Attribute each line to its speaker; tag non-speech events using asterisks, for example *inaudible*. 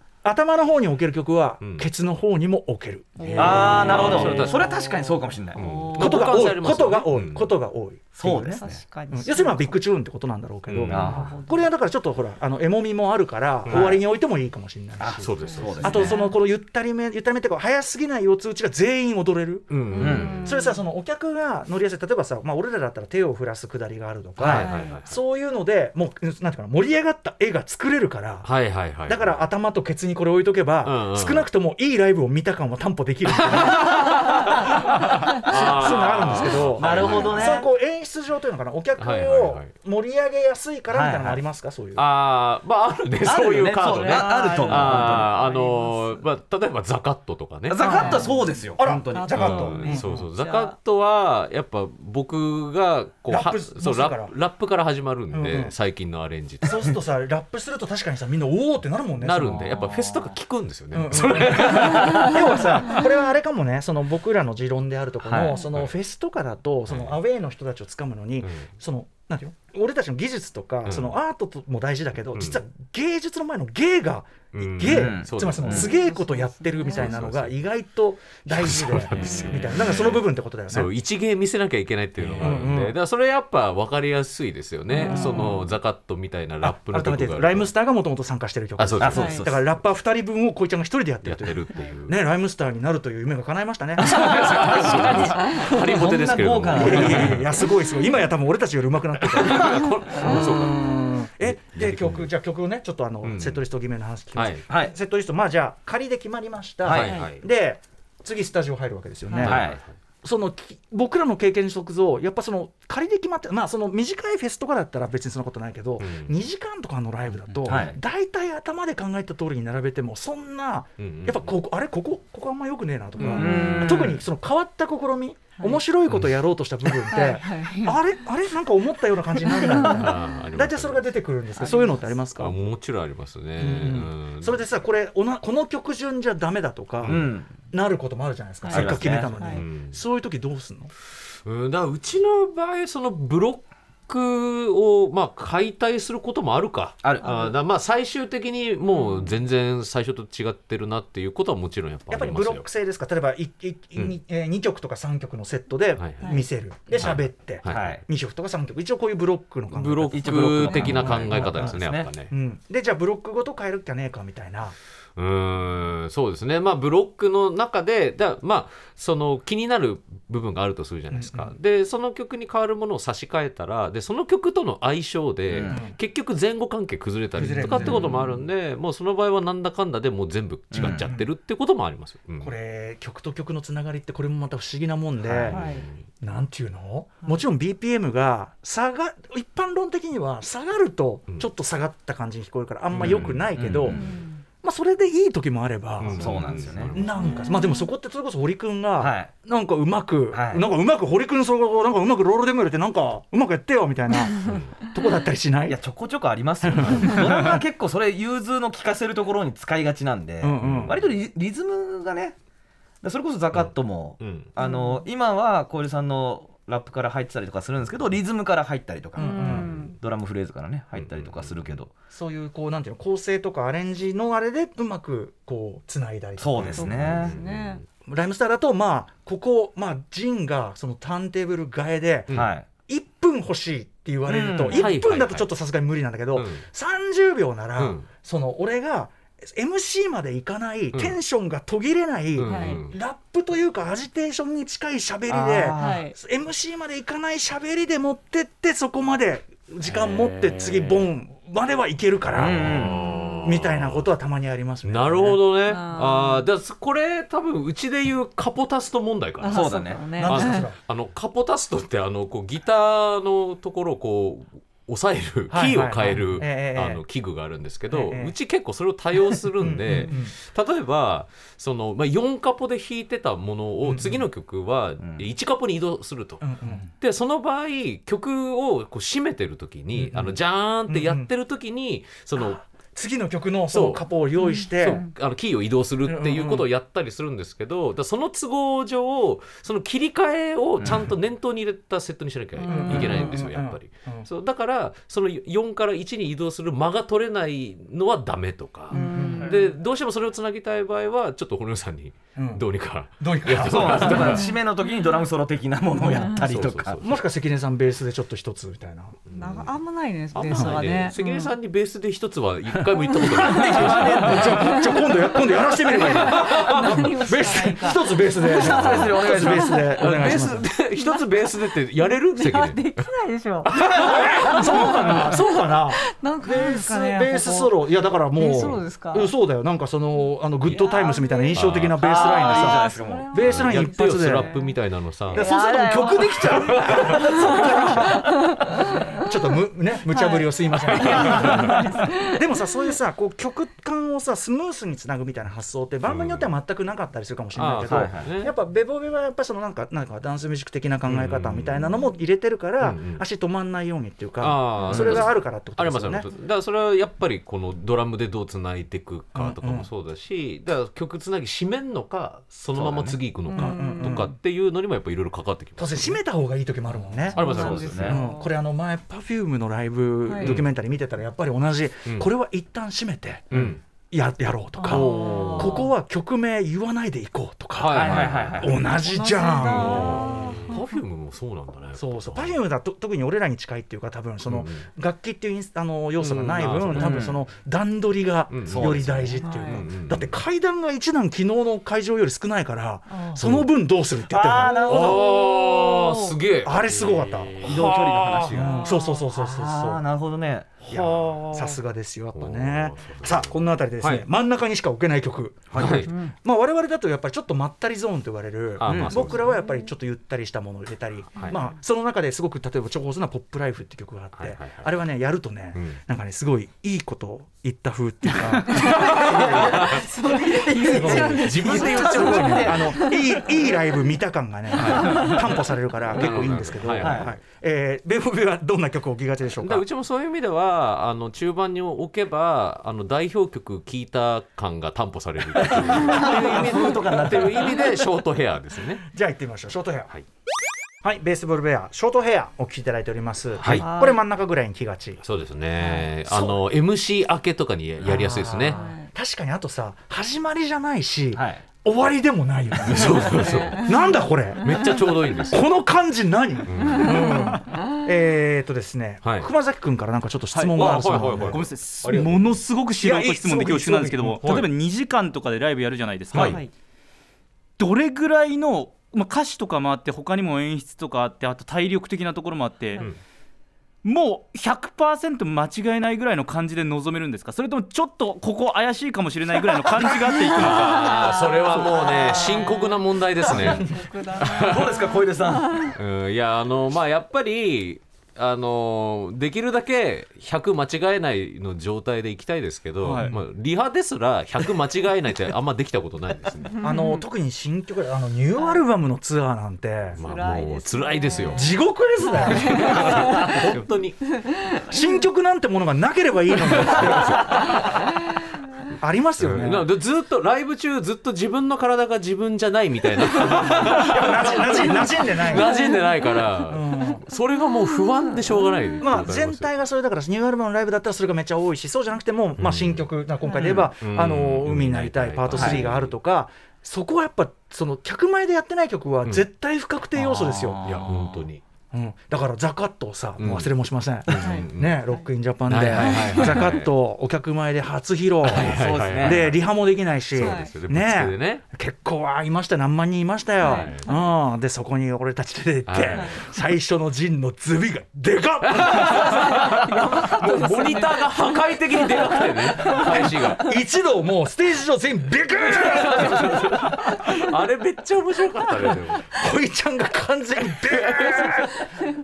Speaker 1: 頭の方に置ける曲は、
Speaker 2: うん
Speaker 1: ケツの方にも置ける。
Speaker 3: ああなるほど
Speaker 2: それ確かに
Speaker 3: それは確かにそうかもしれない、
Speaker 2: うん
Speaker 1: ことが多い、
Speaker 2: まあ
Speaker 1: ことが多い、
Speaker 2: うん
Speaker 1: ことが多い。
Speaker 3: そうですね
Speaker 4: 確か
Speaker 1: うん要
Speaker 4: に。
Speaker 1: するにまあビッグチューンってことなんだろうけど、
Speaker 2: うん
Speaker 3: あ
Speaker 1: これはだからちょっとほら、あのエモみもあるから、終わりに置いてもいいかもしれないし。
Speaker 2: そうですそうです
Speaker 1: あとそのこのゆったりめゆったりめっていうか早すぎない四つ打ちが全員踊れる、
Speaker 2: うんうん、
Speaker 3: うん
Speaker 1: それさそのお客が乗りやすい例えばさ、まあ、俺らだったら手を振らすくだりがあるとか、
Speaker 2: はいはいはい
Speaker 1: そういうのでもうなんていうかな盛り上がった絵が作れるから、
Speaker 2: はいはいはい
Speaker 1: だから頭とケツにこれ置いとけ
Speaker 2: うんう
Speaker 1: ば
Speaker 2: ん
Speaker 1: 少なくともいいライブを見た感は担保
Speaker 2: *laughs*
Speaker 1: できるみたいなそういうのがあるんですけど
Speaker 3: なるほどね
Speaker 1: そうこう演出上というのかなお客
Speaker 2: はいはい
Speaker 1: を
Speaker 2: はい
Speaker 1: 盛り上げやすいからみたいなのもありますかそういう。
Speaker 2: あーまああるねそういうカード
Speaker 3: あるよねそう
Speaker 2: ね
Speaker 3: ねあると思う
Speaker 2: あーあ
Speaker 4: 本当に
Speaker 2: のーまあ例えばザカットとかね
Speaker 3: ザカットはそうですよ
Speaker 1: あら
Speaker 3: 本当に
Speaker 4: あ
Speaker 1: ザカット
Speaker 2: うん
Speaker 1: うん
Speaker 2: そうそう
Speaker 4: じゃ
Speaker 2: ザ
Speaker 4: あ
Speaker 2: カットはやっぱ僕がこう
Speaker 1: ラップ
Speaker 2: はそう
Speaker 1: もそう
Speaker 2: ラ
Speaker 1: だから
Speaker 2: ップラップから始まるんで、
Speaker 1: うんうん
Speaker 2: 最近のアレンジって
Speaker 1: そうするとさラップすると確かにさみんなおおってなるもんね
Speaker 2: なるん
Speaker 1: そ
Speaker 2: で
Speaker 1: の
Speaker 2: やっぱフェスとか聞くんですよね、
Speaker 1: うんうん
Speaker 2: *laughs* それ
Speaker 1: *laughs* 要はさこれはあれかもねその僕らの持論であるとこの,、
Speaker 3: はい
Speaker 1: そのフェスとかだとそのアウェーの人たちをつかむのに、
Speaker 2: うん
Speaker 1: そのなんていうの俺たちの技術とか、
Speaker 2: うん
Speaker 1: そのアートとも大事だけど、
Speaker 2: うん
Speaker 1: 実は芸術の前の芸が、
Speaker 2: うん
Speaker 1: 芸、
Speaker 3: うん
Speaker 2: そう
Speaker 1: つまりそのすげえことやってるみたいなのが
Speaker 2: うん
Speaker 1: 意外と大事で
Speaker 2: そうなんですよ
Speaker 1: みたいななんかその部分ってことだよね。
Speaker 2: そう一芸見せなきゃいけないっていうのがあるんで、
Speaker 1: うんうん
Speaker 2: だからそれやっぱ分かりやすいですよね、そのザカットみたいなラップの
Speaker 1: 改め
Speaker 2: 曲
Speaker 1: て
Speaker 2: が
Speaker 1: ライムスターがもともと参加してる曲
Speaker 2: あそうです
Speaker 3: あそうです
Speaker 1: だからラッパー2人分をこいちゃんが1人でやって
Speaker 2: や
Speaker 1: ると
Speaker 2: って
Speaker 1: いう。
Speaker 2: るっていう
Speaker 1: ね、ライムスターになるという夢が叶いましたね。
Speaker 2: ハリボテですけれども
Speaker 3: そんな豪華
Speaker 1: い
Speaker 3: な
Speaker 1: やいやいやいやすごいすごい今や多分俺たちより上手くなってる
Speaker 2: そうか
Speaker 1: えで曲じゃあ曲をねちょっとあの、
Speaker 2: うん
Speaker 1: セットリスト決めの話聞きま
Speaker 2: は
Speaker 1: す、
Speaker 2: い
Speaker 3: はい
Speaker 1: セットリストまあじゃあ仮で決まりました、
Speaker 2: はいはい
Speaker 1: で次スタジオ入るわけですよね、
Speaker 3: はい
Speaker 1: そのき僕らの経験則上やっぱその仮で決まってまあその短いフェスとかだったら別にそんなことないけど、
Speaker 2: うん
Speaker 1: 2時間とかのライブだと、
Speaker 3: はい
Speaker 1: 大体頭で考えた通りに並べてもそんな、
Speaker 2: うんうん
Speaker 1: やっぱここあれここここあんまよくねえなとか、
Speaker 3: うん
Speaker 1: 特にその変わった試み、面白いことやろうとした部分って、あれあれなんか思ったような感じになるなみたいな
Speaker 2: *laughs* あーあります
Speaker 1: 大体それが出てくるんですけどそういうのってあります
Speaker 2: あ
Speaker 1: か
Speaker 2: もちろんありますね、
Speaker 1: うん
Speaker 2: うん
Speaker 1: それでさこれおなこの曲順じゃダメだとか、
Speaker 3: うん
Speaker 1: なることもあるじゃないですか、
Speaker 3: はい
Speaker 1: せっかく決めたのに、
Speaker 4: はい
Speaker 2: うん
Speaker 1: そういう時どうすんの
Speaker 2: うんだからうちの場合そのブロックをまあ解体することもあるか
Speaker 3: ある
Speaker 2: あーだまあ最終的にもう全然最初と違ってるなっていうことはもちろんやっぱ
Speaker 1: やっ
Speaker 2: あ
Speaker 1: ぱ
Speaker 2: り
Speaker 1: り
Speaker 2: ま
Speaker 1: ブ
Speaker 2: す
Speaker 1: ロ
Speaker 2: よ
Speaker 1: ック制ですか例えばいいい
Speaker 2: うん
Speaker 1: にえー2曲とか3曲のセットで
Speaker 2: はいはい
Speaker 1: 見せる、で喋って、
Speaker 2: はい
Speaker 3: はい
Speaker 1: 2曲とか3曲一応こういうブロックの考え方
Speaker 2: ブロ
Speaker 3: 一応ブロ
Speaker 2: ッ
Speaker 3: ッ
Speaker 2: ク
Speaker 3: ク
Speaker 2: 的な考え方ですね
Speaker 3: うん
Speaker 2: やっぱね
Speaker 1: うん、でじゃあブロックごと変えるっきゃねえかみたいな
Speaker 2: うーんそうですねまあブロックの中でだまあその気になる部分があるとするじゃないですか、でその曲に変わるものを差し替えたらでその曲との相性で、
Speaker 3: うん
Speaker 2: 結局前後関係崩れたり
Speaker 1: 崩れ
Speaker 2: と
Speaker 1: る
Speaker 2: かってこともあるんで、もうその場合はなんだかんだでもう全部違っちゃってるってこともありますよ、うん
Speaker 1: これ曲と曲のつながりってこれもまた不思議なもんで、
Speaker 4: はい
Speaker 1: なんていうの、もちろん BPM が下が一般論的には下がると
Speaker 2: うん
Speaker 1: ちょっと下がった感じに聞こえるからあんま良くないけど、
Speaker 3: うん
Speaker 1: まあ、それでいい時もあれば、
Speaker 2: うん
Speaker 3: そうなんですよね
Speaker 2: うん
Speaker 1: なんかまあでもそこってそれこそ堀君
Speaker 3: は
Speaker 1: が
Speaker 3: い
Speaker 1: なんかうまく、
Speaker 3: はい
Speaker 1: なんかうまく堀君そこなんかうまくロールでも入れてなんかうまくやってよみたいなとこだったりしない
Speaker 3: いやちょこちょこあり *laughs* ますよドラマは結構それ融通の効かせるところに使いがちなんで、
Speaker 1: うんうん
Speaker 3: 割とリリズムがねらそれこそザカットも、
Speaker 2: うん
Speaker 3: あの今は小出さんのラップから入ってたりとかするんですけどリズムから入ったりとか、
Speaker 4: うん
Speaker 3: ドラムフレーズからね入ったりとかするけど、
Speaker 1: そういうこうなんていうの構成とかアレンジのあれでうまくこうつないだりとか
Speaker 3: そうですね
Speaker 4: ですね
Speaker 1: ライムスターだとまあここまあジンがそのターンテーブル替えで
Speaker 2: うん
Speaker 3: はい
Speaker 1: 1分欲しいって言われると、
Speaker 3: うん
Speaker 1: 一
Speaker 2: はい
Speaker 1: 1分だとちょっとさすがに無理なんだけど、
Speaker 2: うん
Speaker 1: 30秒なら、
Speaker 2: うん
Speaker 1: その俺が MC までいかない、
Speaker 2: うん
Speaker 1: テンションが途切れない、
Speaker 2: うん
Speaker 4: はい
Speaker 2: うん
Speaker 1: ラップというかアジテーションに近い喋りで
Speaker 3: あ
Speaker 4: はい。
Speaker 1: MC までいかない喋りで持ってってそこまで時間持って次ボンまではいけるから、みたいなことはたまにありますね。
Speaker 2: なるほどね。あ
Speaker 4: あー
Speaker 2: あー、だからこれ多分うちで言うカポタスト問題かな。
Speaker 3: そうだね
Speaker 4: あ
Speaker 1: なんですか
Speaker 2: あのあのカポタストってあのこうギターのところをこう押さえるキ
Speaker 1: はい
Speaker 2: ーを変える
Speaker 1: はいはいええええ
Speaker 2: あの器具があるんですけど、
Speaker 1: ええ
Speaker 2: うち結構それを多用するんで
Speaker 1: うんうん
Speaker 2: 例えばその、まあ、4カポで弾いてたものを次の曲は
Speaker 3: ん
Speaker 2: 1カポに移動すると。
Speaker 1: うんうん
Speaker 2: でその場合曲をこう締めてる時に、あのジャーンってやってる時に、その
Speaker 1: 次の曲の
Speaker 2: そう
Speaker 1: そうカポを用意して、
Speaker 2: そうあのキーを移動するっていうことをやったりするんですけど、だからその都合上その切り替えをちゃんと念頭に入れたセットにしなきゃいけないんですよ、
Speaker 1: うん
Speaker 2: やっぱり。
Speaker 1: うんうん
Speaker 2: そうだからその4から1に移動する間が取れないのはダメとか、
Speaker 4: うん
Speaker 2: でどうしてもそれをつなぎたい場合はちょっと堀尾さんに
Speaker 1: うん
Speaker 2: どうにか、
Speaker 1: どうにか
Speaker 3: そうなんですだから締めの時にドラムソロ的なものをやったりと
Speaker 2: そ
Speaker 3: か
Speaker 2: うそうそう
Speaker 1: もしか関根さんベースでちょっと一つみたい
Speaker 2: *laughs*
Speaker 1: な。
Speaker 4: なんかあんまないね、ベ
Speaker 2: あん
Speaker 4: ース
Speaker 2: ま
Speaker 4: は
Speaker 2: りね
Speaker 4: ね。
Speaker 2: 関根さ
Speaker 4: うん
Speaker 2: にベースで一つは一回も言ったことない。
Speaker 1: じゃあじゃあ今度や今度やらしてみればいい。
Speaker 4: 何を
Speaker 1: ベー
Speaker 4: した
Speaker 1: ス
Speaker 4: らいいか。
Speaker 1: 一つベースで。一つベースで
Speaker 2: *laughs*
Speaker 1: お願いします。
Speaker 2: ベースで一つベースでってやれる関
Speaker 4: いや
Speaker 2: 根
Speaker 4: できないでしょ。
Speaker 1: そうかな *laughs* そうかな。
Speaker 4: なんか
Speaker 1: ベ
Speaker 4: あるん
Speaker 1: ー
Speaker 4: です
Speaker 1: ス
Speaker 4: かね
Speaker 1: ベースソ。ロいやだからもう
Speaker 4: ベースソロですか
Speaker 1: うんそうだよなんかそのあのグッドタイムスみたいな印象的なベースラインで
Speaker 3: いいじゃない
Speaker 1: さ
Speaker 3: ですかもう
Speaker 1: ベースライン
Speaker 2: やっ
Speaker 1: 一
Speaker 2: てよ
Speaker 1: 発
Speaker 2: ス
Speaker 1: で
Speaker 2: ラップみたいなのさ
Speaker 1: いやそうするともう曲できちゃう。ちょっとむね無茶ぶりをすいません。 *laughs* でもさそういうさこう曲感をさスムースにつなぐみたいな発想ってバンドによっては全くなかったりするかもしれないけど。
Speaker 3: あーはい
Speaker 2: はい
Speaker 1: やっぱベボベはやっぱそのなんかなんかダンスミュージック的な考え方みたいなのも入れてるから、
Speaker 2: うんうん
Speaker 1: 足止まんないようにっていうか
Speaker 2: あー
Speaker 1: それがあるからってこと
Speaker 2: あ
Speaker 1: で
Speaker 2: り
Speaker 1: す
Speaker 2: ます
Speaker 1: よ
Speaker 2: よね。
Speaker 1: ね
Speaker 2: だ。からそれはやっぱりこのドラムでどうつないでいくかとかもそうだし、だから曲つなぎ締めんのかそのまま次行くのかとかっていうのにもやっぱいろいろかかってきま
Speaker 1: 当
Speaker 2: す。
Speaker 1: 然締めた方がいい時もあるもんね。
Speaker 2: ありますあり
Speaker 4: そうな
Speaker 2: ま
Speaker 4: ん
Speaker 2: す
Speaker 4: で
Speaker 2: よ
Speaker 4: すよ
Speaker 2: ね。
Speaker 1: うんこれあの前 Perfume のライブ
Speaker 4: はい
Speaker 1: ドキュメンタリー見てたらやっぱり同じ、
Speaker 2: うん
Speaker 1: これは一旦閉めて
Speaker 2: うん。
Speaker 1: ややろうとか
Speaker 4: あー
Speaker 1: ここは曲名言わないでいこうとか、
Speaker 2: はいはいはいはい。
Speaker 1: 同じじゃん。
Speaker 2: パフュームもそうなんだね。
Speaker 1: そうそう
Speaker 2: パ
Speaker 1: Perfume だと特に俺らに近いっていうか多分その
Speaker 2: うん
Speaker 1: 楽器っていうインスあの要素がない分、
Speaker 2: うん
Speaker 1: 多分その段取りが
Speaker 2: うん
Speaker 1: より大事っていうか、
Speaker 4: はい
Speaker 1: だって階段が一段昨日の会場より少ないから、
Speaker 4: うん
Speaker 1: その分どうするって言ってたの
Speaker 3: る
Speaker 2: ああすげえ。
Speaker 1: あれすごかった、
Speaker 3: 移動距離の話が
Speaker 1: うんそうそうそうそうそうそう
Speaker 3: ああなるほどね
Speaker 1: いやーさすがですよやっぱね
Speaker 2: おーそうです
Speaker 1: さあこんなあたりでですね、
Speaker 2: はい
Speaker 1: 真ん中にしか置けない曲
Speaker 2: はい。
Speaker 1: まあ我々だとやっぱりちょっとまったりゾーンと言われる、
Speaker 2: あまあそうですね
Speaker 1: 僕らはやっぱりちょっとゆったりしたものを入れたり、
Speaker 2: はい
Speaker 1: まあその中ですごく例えば重宝するのは「ポップライフ」って曲があって、
Speaker 2: はいはいはい
Speaker 1: あれはねやるとね、
Speaker 2: うん
Speaker 1: なんかねすごいいいことを言った風っていうか
Speaker 2: *laughs* 自分で言っち
Speaker 1: す
Speaker 2: ゃう
Speaker 1: ごいねあのいいいいライブ見た感がね担保されるから結構いいんですけど、
Speaker 2: は
Speaker 1: はいい
Speaker 2: はい
Speaker 1: えーベボベはどんな曲を聴きがちでしょう
Speaker 2: で
Speaker 1: か
Speaker 2: うちもそういう意味ではあの中盤に置けばあの代表曲聴いた感が担保されるって *laughs* いう
Speaker 3: 風とかになっ
Speaker 2: って
Speaker 3: て
Speaker 2: い
Speaker 3: る
Speaker 2: う意味 *laughs* でショートヘアですね。
Speaker 1: じゃあ行ってみましょうショートヘア
Speaker 2: はい
Speaker 1: はい、ベースボールベアショートヘアお聴きいただいております、
Speaker 2: はい
Speaker 1: これ真ん中ぐらいに着がち
Speaker 2: そうですね。あの MC 明けとかにやりやすいですね。
Speaker 1: 確かにあとさ始まりじゃないし、
Speaker 3: はい
Speaker 1: 終わりでもないよね
Speaker 2: *laughs* そうそうそう。
Speaker 1: なんだこれ
Speaker 2: めっちゃちょうどいいんですよ。
Speaker 1: この感じ何、うんえーっとですね、
Speaker 2: はい
Speaker 1: 熊崎君からなんかちょっと質問があるそうなので、
Speaker 2: はいはいはい
Speaker 5: ごめん
Speaker 2: は
Speaker 5: なさいすものすごく素人質問で
Speaker 1: いやいい
Speaker 5: 恐縮なんですけども
Speaker 2: いい
Speaker 5: 例えば2時間とかでライブやるじゃないですか、
Speaker 2: は
Speaker 4: はい。
Speaker 5: どれぐらいの、まあ、歌詞とかもあって他にも演出とかあってあと体力的なところもあって、
Speaker 2: ん
Speaker 5: もう100%間違いないぐらいの感じで臨めるんですかそれともちょっとここ怪しいかもしれないぐらいの感じがあっていくのか
Speaker 2: *laughs* あーそれはもうね深刻な問題です *laughs* ね。
Speaker 4: 僕だな。
Speaker 3: どうですか小出さん
Speaker 2: うんいやあのまあやっぱりあのできるだけ100間違えないの状態でいきたいですけど、
Speaker 5: はい
Speaker 2: まあ、リハですら100間違えないってあんまできたことないです *laughs* ね
Speaker 1: あの特に新曲あのニューアルバムのツアーなんて、
Speaker 2: まあもう
Speaker 4: 辛
Speaker 2: 辛いですよ
Speaker 1: 地獄です
Speaker 2: *laughs*
Speaker 1: ね
Speaker 2: 本当に *laughs*
Speaker 1: 新曲なんてものがなければいいのにありますよね。
Speaker 2: なずっとライブ中ずっと自分の体が自分じゃないみたいな
Speaker 1: なじなじ馴染んでない。
Speaker 2: 馴染んでないから、
Speaker 1: うん
Speaker 2: それがもう不安でしょうがない
Speaker 1: まあ、全体がそれだからニューアルバムのライブだったらそれがめっちゃ多いしそうじゃなくても、まあ、新曲な今回で言えば「
Speaker 2: うん
Speaker 1: あの
Speaker 2: うん
Speaker 1: 海になりたい」パート3があるとか、そこはやっぱその客前でやってない曲は
Speaker 2: ん
Speaker 1: 絶対不確定要素ですよ、
Speaker 2: いや本当に、
Speaker 1: うんだからザカットをさもう忘れもしません、
Speaker 2: うん
Speaker 1: ね、ロックインジャパンで
Speaker 2: はいはいはいはい
Speaker 1: ザカットをお客前で初披露
Speaker 2: はいはいはいはい
Speaker 1: でリハもできないし。
Speaker 2: そうですよねぶっつけでね
Speaker 1: 結構あいました何万人いましたよ、うん、でそこに俺たち出て行って、
Speaker 2: はい
Speaker 1: 最初の陣のズビがでかっ
Speaker 2: *laughs* もうモニターが破壊的に出なくてね返しが
Speaker 1: 一度もうステージ上全員ビクー
Speaker 2: あれめっちゃ面白かったねでも
Speaker 1: 小井ちゃんが完全にビク